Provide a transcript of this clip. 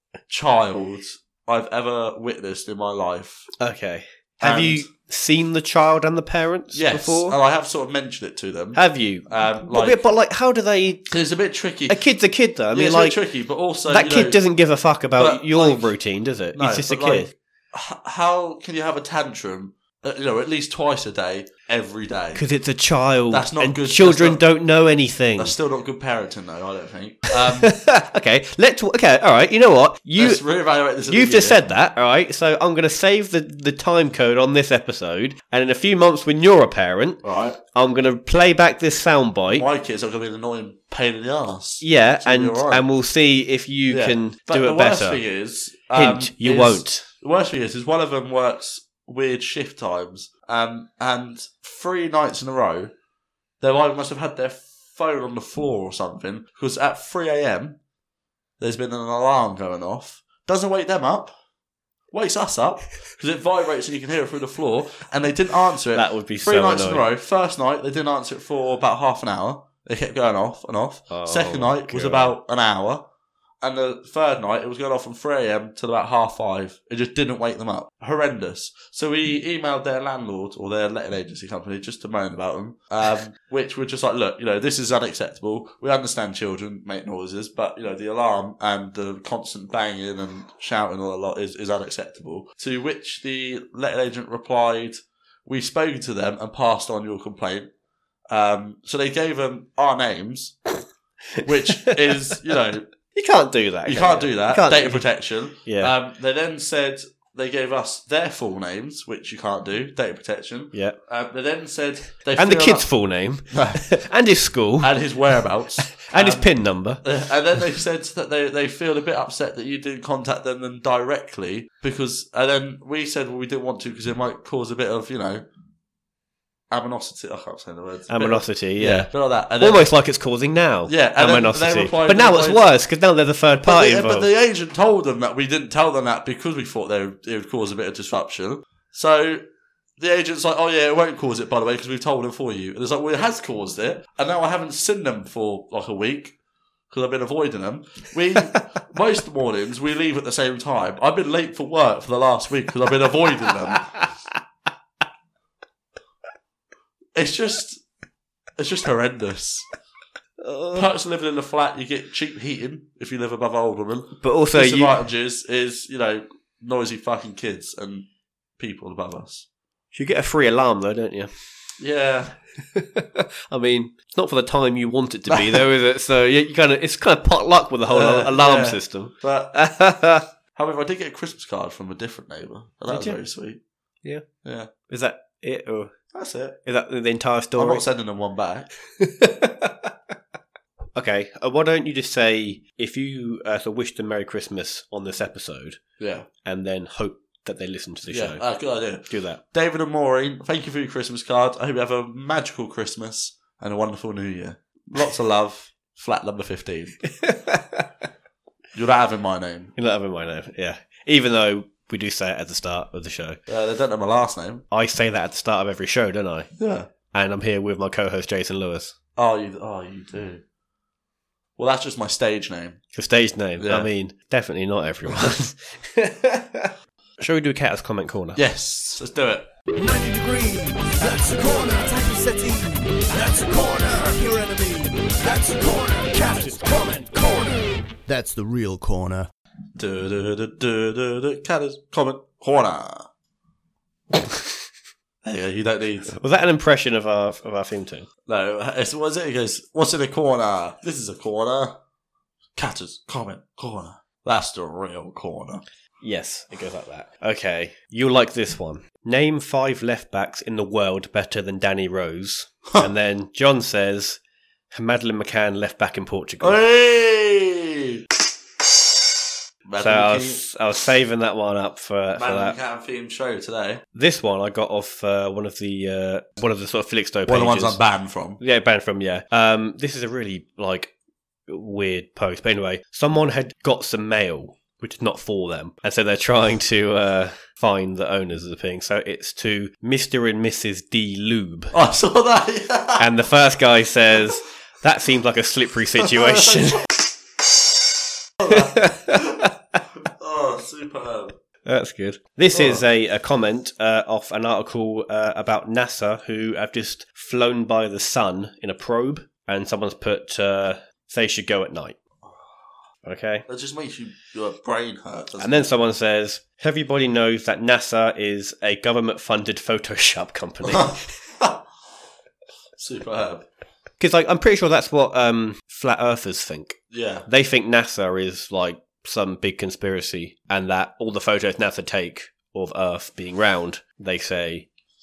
child I've ever witnessed in my life. okay. Have And- you seen the child and the parents Yes, before? and I have sort of mentioned it to them. have you? Um, But- like- but like, how do they? It's a bit tricky. A kid's a kid, though. I Yeah, mean, it's like a bit tricky, but also that you kid know, doesn't give a fuck about but, your like- routine, does it? no, He's just a but, like, kid. h- how can you have a tantrum uh, you know, at least twice a day, every day. Because it's a child. That's not and good- Children that's don't know anything. That's still not good parenting, though. I don't think. Um, okay, let's. Okay, all right. You know what? You let's reevaluate this. at the You've just year. said that, all right? So I'm going to save the, the time code on this episode, and in a few months, when you're a parent, Right, I'm going to play back this soundbite. my kids are going to be an annoying pain in the ass. yeah, So and you're right. and we'll see if you Yeah. can But do the it worst better. thing is, um, Hint: you is- won't. The worst thing is, is one of them works weird shift times, um, and three nights in a row, their wife must have had their phone on the floor or something because at three a.m. there's been an alarm going off. Doesn't wake them up. Wakes us up because it vibrates and you can hear it through the floor, and they didn't answer it. That would be Three so nights annoying. in a row. First night, they didn't answer it for about half an hour. They kept going off and off. Oh, Second night was God. about an hour. And the third night, it was going off from 3 a.m. till about half five. It just didn't wake them up. Horrendous. So we emailed their landlord or their letting agency company just to moan about them, um, which were just like, look, you know, this is unacceptable. We understand children make noises, but, you know, the alarm and the constant banging and shouting all a lot is, is unacceptable. To which the letting agent replied, we spoke to them and passed on your complaint. Um, so they gave them our names, which is, you know, You can't do that. you can can't do that. You can't- Data protection. Yeah. Um, they then said they gave us their full names, which you can't do. Data protection. yeah. Um, they then said they And the feel kid's full name, like- Um, and his school, and, and his whereabouts. his um, pin number. and then they said that they, they feel a bit upset that you didn't contact them then directly because and then we said well we didn't want to because it might cause a bit of you know aminosity I can't say the words A bit of- Aminosity, yeah. a bit like that and then, Almost like it's causing now. Yeah, and then aminosity. they replied- but now it's replied- worse because now they're the third but, party the, but involved. the agent told them that we didn't tell them that because we thought they would, it would cause a bit of disruption so the agent's like oh yeah it won't cause it by the way because we've told them for you and it's like well it has caused it and now I haven't seen them for like a week because I've been avoiding them. We most mornings we leave at the same time. I've been late for work for the last week because I've been avoiding them. It's just, it's just horrendous. Uh, Perks of living in a flat, you get cheap heating if you live above an old woman. but also, So you, Disadvantages is you know noisy fucking kids and people above us. you get a free alarm though, don't you? Yeah, I mean, it's not for the time you want it to be, though, is it? So you, you kind of it's kind of pot luck with the whole Uh, alarm yeah. system. but is however, I did get a Christmas card from a different neighbour. and That Did was you? very sweet. that it, or That's it. is that the entire I'm story? not sending them one back. okay, uh, why don't you just say if you uh, so wish them Merry Christmas on this episode, Yeah, and then hope that they listen to the yeah, show. ah, good idea. Do that. David and Maureen, thank you for your Christmas card. I hope you have a magical Christmas and a wonderful New Year. Lots of love. Flat number 15. You're not having my name. You know, having my name, yeah. Even though we do say it at the start of the show, Uh, they don't know my last name. I say that at the start of every show, don't I? Yeah. And I'm here with my co-host Jason Lewis. Oh, you, oh, you do. Well, that's just my stage name. Your stage name. Yeah. I mean, definitely not everyone. Shall we do Cat's comment corner? Yes, let's do it. 90 degrees, that's a corner. Type of settee, that's a corner. Your enemy, that's a corner. Cat is coming, corner. That's the real corner. Do, do, do, do, do, do. Cat is comment corner. there you go. You don't need. Was that an impression of our of our theme tune? No, it's, what's it? He goes, What's in the corner? This is a corner. Cat is comment corner. That's the real corner. Yes, it goes like that. Okay, you'll like this one. Name five left backs in the world better than Danny Rose, and then John says Madeline McCann left back in Portugal. Oh, Hey! so I was, I was saving that one up for, for that. theme show today. This one I got off uh, one of the uh, one of the sort of Felixstowe pages. One of the ones I'm banned from. Yeah, banned from, yeah. Um, this is a really, like, weird post. But anyway, someone had got some mail, which is not for them. And so they're trying to uh, find the owners of the thing. So it's to Mr. and Mrs. D. Lube. Oh, I saw that. And the first guy says, that seems like a slippery situation. oh, superb. That's good. This is a, a comment uh, off an article uh, about NASA who have just flown by the sun in a probe, and someone's put uh, they should go at night. Okay. That just makes you your brain hurt. doesn't And then someone says, everybody knows that NASA is a government funded Photoshop company. it? Superb. Because like, I'm pretty sure that's what um, flat earthers think. Yeah. They think NASA is like some big conspiracy and that all the photos NASA take of Earth being round, they say